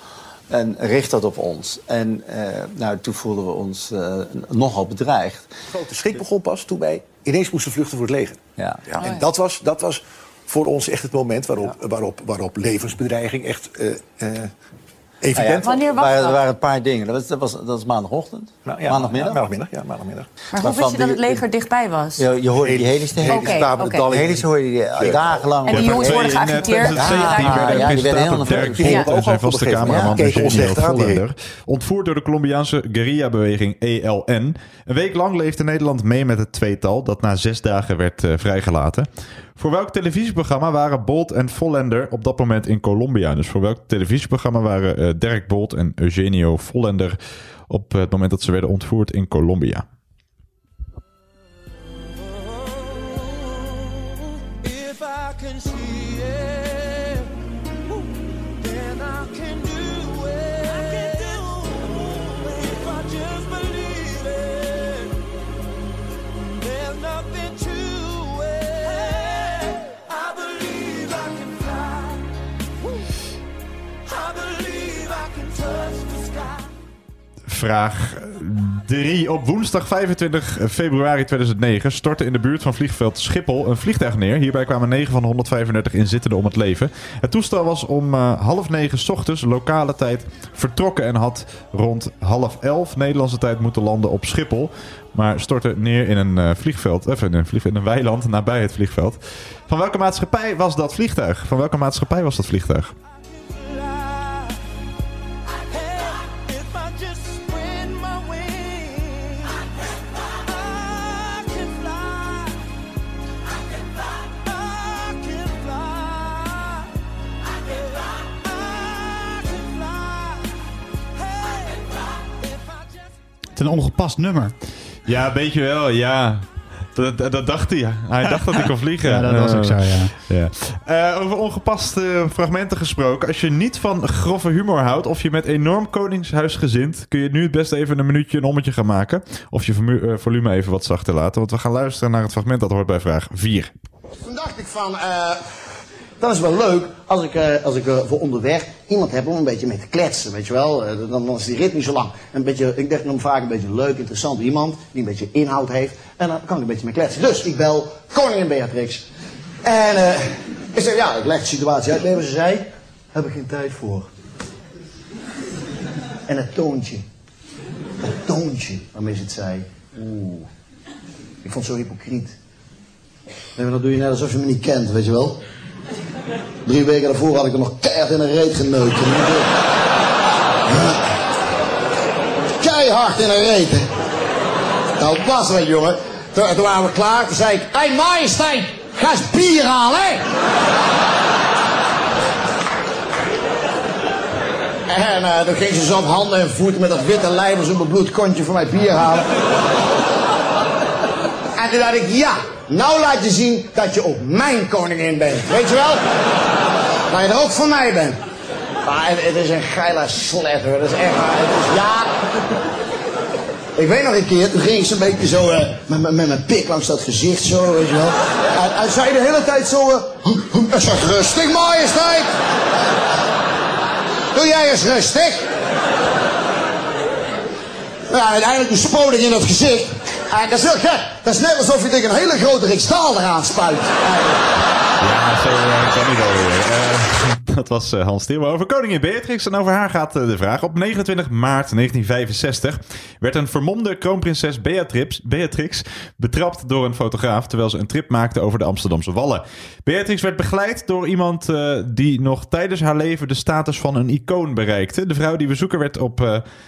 En richt dat op ons. En eh, nou, toen voelden we ons eh, nogal bedreigd. grote schrik begon pas toen wij ineens moesten vluchten voor het leger. Ja. Ja, en dat was, dat was voor ons echt het moment waarop, waarop, waarop levensbedreiging echt eh, eh, evident Nou ja, was. er waren, Er waren een paar dingen. Dat was, dat was, dat was maandagochtend. Nou, ja, maandagmiddag. Ja, maandagmiddag, ja, maandagmiddag. Maar hoe wist je dat het leger dichtbij was? Ja, je hoorde die helis te Oké, oké. De helis hoorde je die dagenlang. En die jongens worden geagiteerd. Die Ja, ja, die werden heel nerveus. En zijn vaste cameraman Vollender. Ontvoerd door de Colombiaanse guerrilla-beweging ELN. Een week lang leefde Nederland mee met het tweetal dat na zes dagen werd eh, vrijgelaten. Voor welk televisieprogramma waren Bolt en Vollender op dat moment in Colombia? Dus voor welk televisieprogramma waren eh, Dirk Bolt en Eugenio Vollender op het moment dat ze werden ontvoerd in Colombia? Vraag 3. Op woensdag 25 februari 2009 stortte in de buurt van vliegveld Schiphol een vliegtuig neer. Hierbij kwamen 9 van 135 inzittenden om het leven. Het toestel was om eh, half negen ochtends lokale tijd vertrokken en had rond half elf Nederlandse tijd moeten landen op Schiphol. Maar stortte neer in een eh, vliegveld, even in een, in een weiland nabij het vliegveld. Van welke maatschappij was dat vliegtuig? Van welke maatschappij was dat vliegtuig? Het is een ongepast nummer. Ja, weet je wel, ja. Dat, dat, dat dacht hij. Hij dacht dat hij kon vliegen. Ja, dat was ook zo, ja. ja. Eh, over ongepaste fragmenten gesproken. Als je niet van grove humor houdt of je met enorm koningshuisgezind... kun je nu het best even een minuutje een ommetje gaan maken. Of je eh, volume even wat zachter laten. Want we gaan luisteren naar het fragment dat hoort bij vraag 4. Toen dacht ik van, eh, dan is het wel leuk als ik, eh, als ik eh, voor onderweg iemand heb om een beetje mee te kletsen, weet je wel. Eh, dan, dan is die rit niet zo lang. Een beetje, ik denk dan vaak een beetje leuk, interessant iemand die een beetje inhoud heeft. En dan kan ik een beetje mee kletsen. Dus ik bel koningin Beatrix. En ik zeg, ja, ik leg de situatie uit. Wat ze zei? Heb ik geen tijd voor. En het toontje. Het toontje waarmee ze het zei. Oeh. Ik vond het zo hypocriet. Nee, maar dat doe je net alsof je me niet kent, weet je wel. Drie weken daarvoor had ik er nog keihard in een reet geneukt. Keihard in een reet. Nou, was het, jongen. Toen, toen waren we klaar, toen zei ik... Hé, hey, majesteit, ga eens bier halen. En eh, toen ging ze zo op handen en voeten met dat witte lijf als een bebloed kontje voor mij bier halen. En toen dacht ik, ja, nou laat je zien dat je ook mijn koningin bent. Weet je wel? Dat je er ook voor mij bent. Het, is een geile slet hoor. Dat is echt waar. Het is, ja. Ik weet nog een keer, toen ging ik zo'n beetje zo eh, met, met, mijn pik langs dat gezicht zo, weet je wel. En zei de hele tijd zo, eh, ik zeg rustig majesteit. Doe jij eens rustig. Ja, uiteindelijk een spoting in het gezicht. Ah, dat is heel gek. Dat is net alsof je tegen een hele grote rikstaal eraan spuit. Ja, zo uh, kan niet wel. Eh, dat was eh, Hans Steeuwen over koningin Beatrix. En over haar gaat eh, de vraag. Op 29 maart 1965 werd een vermomde kroonprinses Beatrix, Beatrix betrapt door een fotograaf... terwijl ze een trip maakte over de Amsterdamse Wallen. Beatrix werd begeleid door iemand eh, die nog tijdens haar leven... de status van een icoon bereikte. De vrouw die we zoeken werd op...